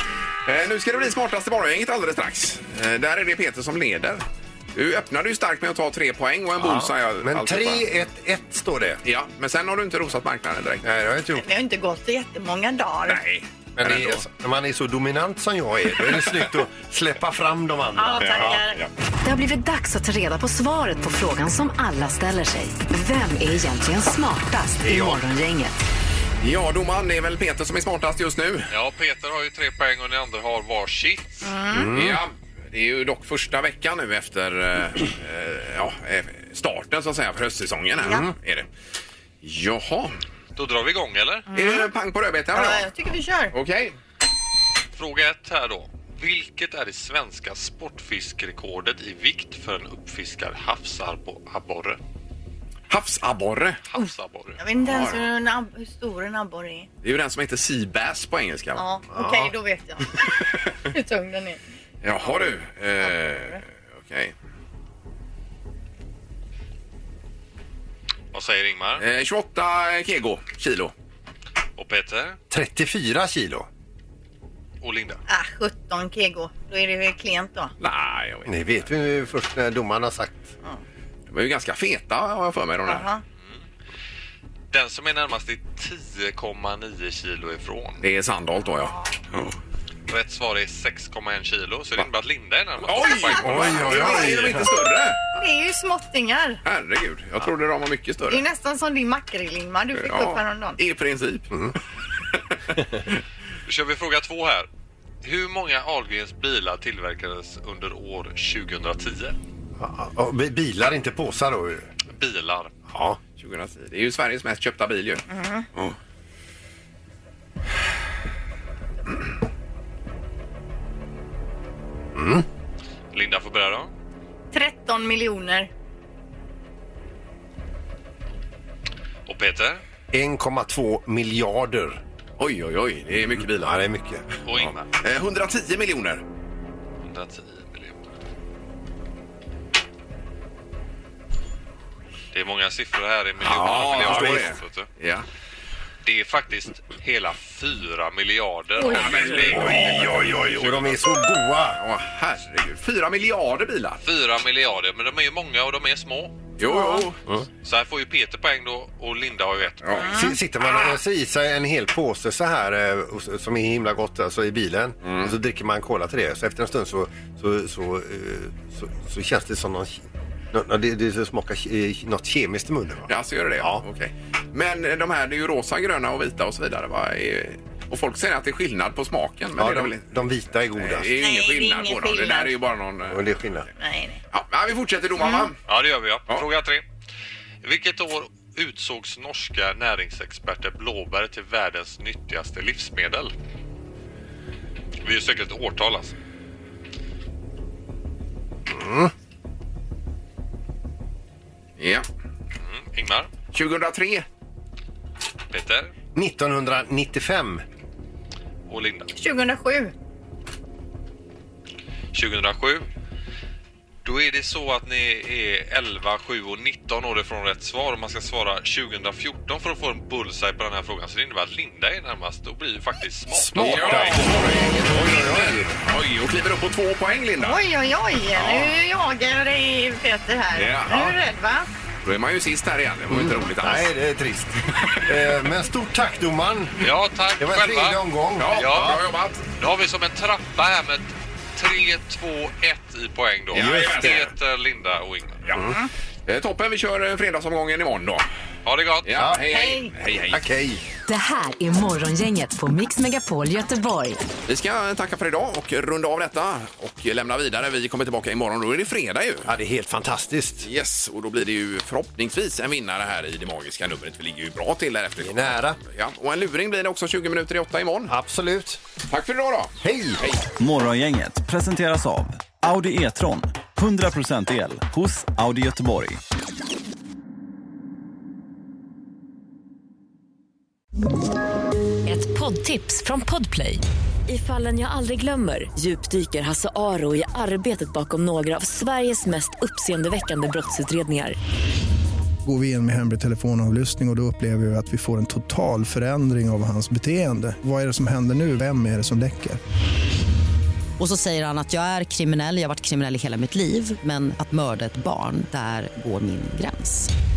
Eh, nu ska det bli smartaste morgongänget alldeles strax. Eh, Där är det Peter som leder. Du öppnade ju starkt med att ta tre poäng och en bullseye. Men alltihopa. 3-1-1 står det. Ja, men sen har du inte rosat marknaden direkt. Nej, det har jag inte gjort. Det har inte gått så jättemånga dagar. Nej. Men det är, när man är så dominant som jag är, då är det snyggt att släppa fram de andra. Ja, tackar. Det har blivit dags att ta reda på svaret på frågan som alla ställer sig. Vem är egentligen smartast i Morgongänget? Ja, domaren, det är väl Peter som är smartast just nu. Ja, Peter har ju tre poäng och ni andra har varsitt. Mm. Ja, det är ju dock första veckan nu efter eh, eh, ja, eh, starten så att säga för höstsäsongen. Här, Mm. är det. Jaha. Då drar vi igång eller? Är det pang på rödbetan? Ja, jag tycker vi kör. Okej. Fråga ett här då. Vilket är det svenska sportfiskrekordet i vikt för en uppfiskad havsabborre? Havsabborre. Havsabborre. Jag vet inte ens hur, en ab- hur stor en abborre är. Det är ju den som heter Seabass på engelska. va? Ja, okej, då vet jag. hur tung den är. Jaha du. Eh, Okej. Vad säger Ingmar? Eh, 28 kego, kilo. Och Peter? 34 kilo. Och Linda? Ah, 17 kego. Då är det väl klent då. Nej, jag vet Det vet vi ju först när domaren har sagt. De är ju ganska feta har jag för mig de där. Jaha. Den som är närmast är 10,9 kilo ifrån. Det är Sandholt då ja. Oh. Rätt svar är 6,1 kilo så det innebär att Linda är närmast. Oj! Oj, oj, oj. Är de inte större? Det är ju småttingar. Herregud, jag trodde de var mycket Det är större. nästan som din makrill Ingmar, du fick upp häromdagen. I princip. Mm. Då kör vi fråga två här. Hur många Ahlgrens bilar tillverkades under år 2010? Och bi- bilar, inte påsar då. ju. Bilar. Ja. 2010. Det är ju Sveriges mest köpta bil ju. Mm. Oh. Linda får börja då. 13 miljoner. Och Peter? 1,2 miljarder. Oj, oj, oj. Det är mycket bilar. Ja, det är mycket. Och Ingmar? Eh, 110 miljoner. 110 miljoner. Det är många siffror här i miljoner. Ja, och jag miljarder, förstår vet du. Ja. Det är faktiskt hela 4 miljarder. Oj, oj, oj, oj. Och de är så goa. Åh, herregud. Fyra miljarder bilar. 4 miljarder, men de är ju många och de är små. Jo, jo. Så här får ju Peter poäng då och Linda har ju ett poäng. S- Sitter man och öser i sig en hel påse så här eh, och s- som är himla gott alltså, i bilen och så dricker man cola till det. Så efter en stund så, så, så, eh, så, så känns det som någon, ki- nå- nå- det, det smakar ki- eh, något kemiskt i munnen. Va? Ja, så gör det det? Ja. Okej. Men eh, de här, det är ju rosa, gröna och vita och så vidare. Va? Eh, Och folk säger att det är skillnad på smaken. Men Ja, det är de, väl- de vita är det godast. är ju Nej, ingen det är skillnad ingen på dem. Det där skillnad. är ju bara någon... eh, Och det är skillnad. Nej, nej. Ja, men vi fortsätter domaren, va? Ja, det gör vi. Ja. Ja. Fråga tre. Vilket år utsågs norska näringsexperter blåbär till världens nyttigaste livsmedel? Vi söker ett årtal alltså. Ja. Mm. Ingmar, 2003. Peter 1995. och Linda. 2007. 2007. Då är det så att ni är 11, 7 och 19 år ifrån rätt svar och man ska svara 2014 för att få en bullseye på den här frågan. Så det innebär att Linda är närmast och blir ju faktiskt smart. Smart. Ja. Oj, oj, oj. Oj, och kliver upp på två poäng, Linda. Oj, oj, oj. Nu jagar jag dig Peter här. Ja. Är du rädd va? Då är man ju sist här igen. Det var ju inte roligt alls. Nej, det är trist. Eh, Men stort tack domaren. Ja, tack Det var en själva. trevlig omgång. Ja, Ja. bra jobbat. Då har vi som en trappa här med 3, 2, 1 i poäng då. Just det. Peter, Linda och Ingmar. Ja. Eh, Toppen, vi kör eh, fredagsomgången imorgon då. Ha det gott! Ja, hej, hej! Hej, hej! Det här är Morgongänget på Mix Megapol Göteborg. Vi ska eh, tacka för idag och runda av detta och lämna vidare. Vi kommer tillbaka imorgon. Då är det fredag ju. Ja, det är helt fantastiskt. Yes, och då blir det ju förhoppningsvis en vinnare här i det magiska numret. Vi ligger ju bra till där efter. nära. Ja, och en luring blir det också 20 minuter i åtta imorgon. Absolut. Tack för idag då. Hej! Hej. Morgongänget presenteras av Audi E-tron. 100% el hos Audi Göteborg. Ett poddtips från Podplay. I fallen jag aldrig glömmer djupdyker Hasse Aro i arbetet bakom några av Sveriges mest uppseendeväckande brottsutredningar. Går vi in med hemlig telefonavlyssning och, och då upplever vi att vi får en total förändring av hans beteende. Vad är det som händer nu? Vem är det som läcker? Och så säger han att jag är kriminell, jag har varit kriminell i hela mitt liv men att mörda ett barn, där går min gräns.